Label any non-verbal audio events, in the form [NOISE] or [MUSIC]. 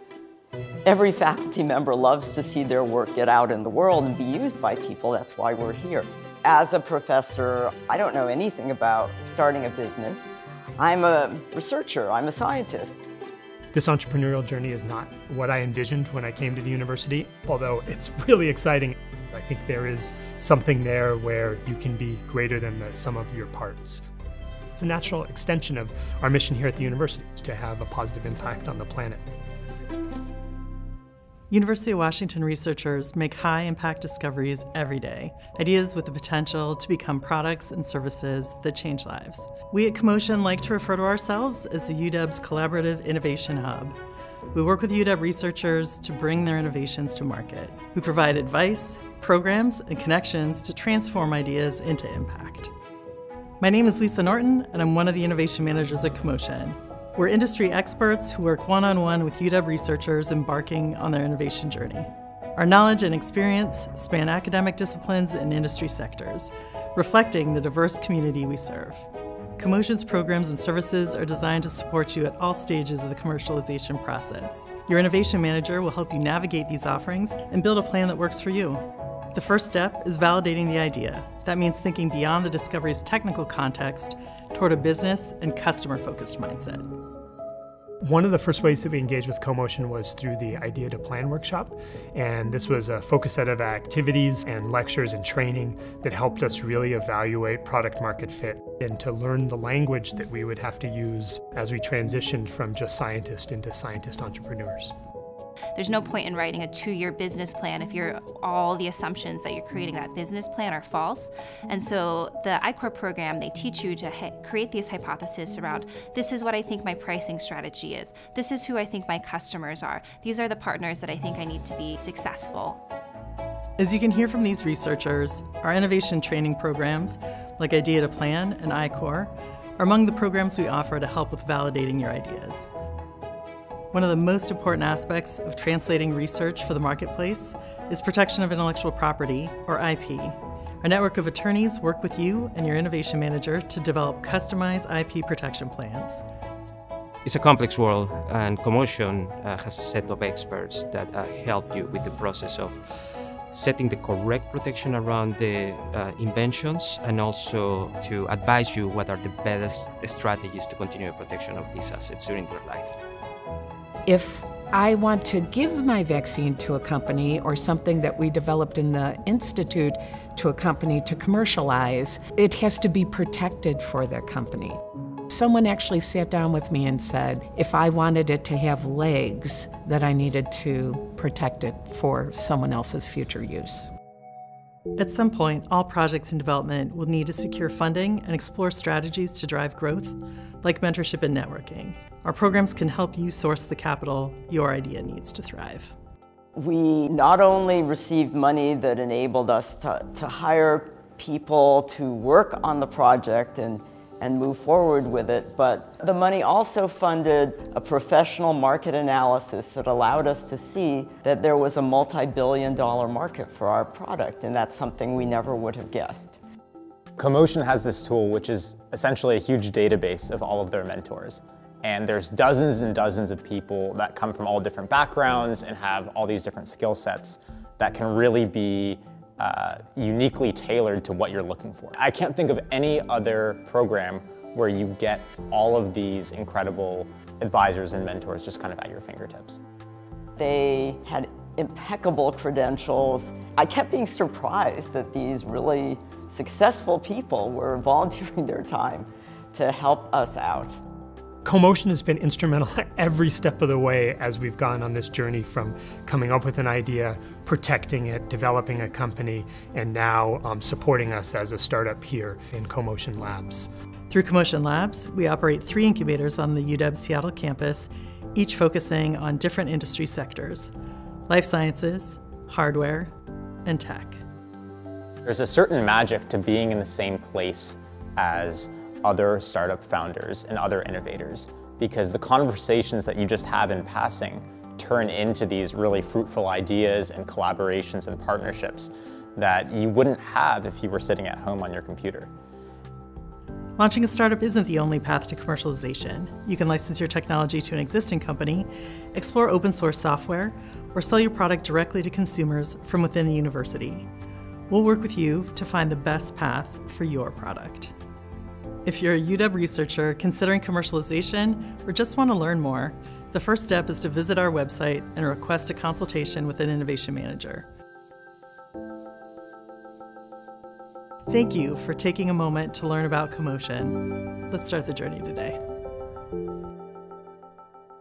Every faculty member loves to see their work get out in the world and be used by people. That's why we're here. As a professor, I don't know anything about starting a business. I'm a researcher, I'm a scientist. This entrepreneurial journey is not what I envisioned when I came to the university, although it's [LAUGHS] really exciting. I think there is something there where you can be greater than the sum of your parts. It's a natural extension of our mission here at the university to have a positive impact on the planet. University of Washington researchers make high impact discoveries every day, ideas with the potential to become products and services that change lives. We at CoMotion like to refer to ourselves as the UW's Collaborative Innovation Hub. We work with UW researchers to bring their innovations to market. We provide advice, programs, and connections to transform ideas into impact. My name is Lisa Norton, and I'm one of the innovation managers at CoMotion. We're industry experts who work one on one with UW researchers embarking on their innovation journey. Our knowledge and experience span academic disciplines and industry sectors, reflecting the diverse community we serve. CoMotion's programs and services are designed to support you at all stages of the commercialization process. Your innovation manager will help you navigate these offerings and build a plan that works for you. The first step is validating the idea. That means thinking beyond the discovery's technical context toward a business and customer focused mindset. One of the first ways that we engaged with CoMotion was through the Idea to Plan workshop. And this was a focus set of activities and lectures and training that helped us really evaluate product market fit and to learn the language that we would have to use as we transitioned from just scientists into scientist entrepreneurs. There's no point in writing a two-year business plan if you're all the assumptions that you're creating that business plan are false. And so the I-Corps program, they teach you to create these hypotheses around this is what I think my pricing strategy is. This is who I think my customers are. These are the partners that I think I need to be successful. As you can hear from these researchers, our innovation training programs, like Idea to Plan and I-Corps, are among the programs we offer to help with validating your ideas. One of the most important aspects of translating research for the marketplace is protection of intellectual property, or IP. Our network of attorneys work with you and your innovation manager to develop customized IP protection plans. It's a complex world, and CoMotion uh, has a set of experts that uh, help you with the process of setting the correct protection around the uh, inventions and also to advise you what are the best strategies to continue the protection of these assets during their life. If I want to give my vaccine to a company or something that we developed in the Institute to a company to commercialize, it has to be protected for their company. Someone actually sat down with me and said if I wanted it to have legs, that I needed to protect it for someone else's future use. At some point, all projects in development will need to secure funding and explore strategies to drive growth, like mentorship and networking. Our programs can help you source the capital your idea needs to thrive. We not only received money that enabled us to, to hire people to work on the project and and move forward with it. But the money also funded a professional market analysis that allowed us to see that there was a multi-billion dollar market for our product, and that's something we never would have guessed. CoMotion has this tool which is essentially a huge database of all of their mentors. And there's dozens and dozens of people that come from all different backgrounds and have all these different skill sets that can really be uh, uniquely tailored to what you're looking for. I can't think of any other program where you get all of these incredible advisors and mentors just kind of at your fingertips. They had impeccable credentials. I kept being surprised that these really successful people were [LAUGHS] volunteering their time to help us out. CoMotion has been instrumental [LAUGHS] every step of the way as we've gone on this journey from coming up with an idea, protecting it, developing a company, and now um, supporting us as a startup here in CoMotion Labs. Through CoMotion Labs, we operate three incubators on the UW Seattle campus, each focusing on different industry sectors life sciences, hardware, and tech. There's a certain magic to being in the same place as other startup founders and other innovators because the conversations that you just have in passing turn into these really fruitful ideas and collaborations and partnerships that you wouldn't have if you were sitting at home on your computer. Launching a startup isn't the only path to commercialization. You can license your technology to an existing company, explore open source software, or sell your product directly to consumers from within the university. We'll work with you to find the best path for your product. If you're a UW researcher considering commercialization or just want to learn more, the first step is to visit our website and request a consultation with an innovation manager. Thank you for taking a moment to learn about CoMotion. Let's start the journey today.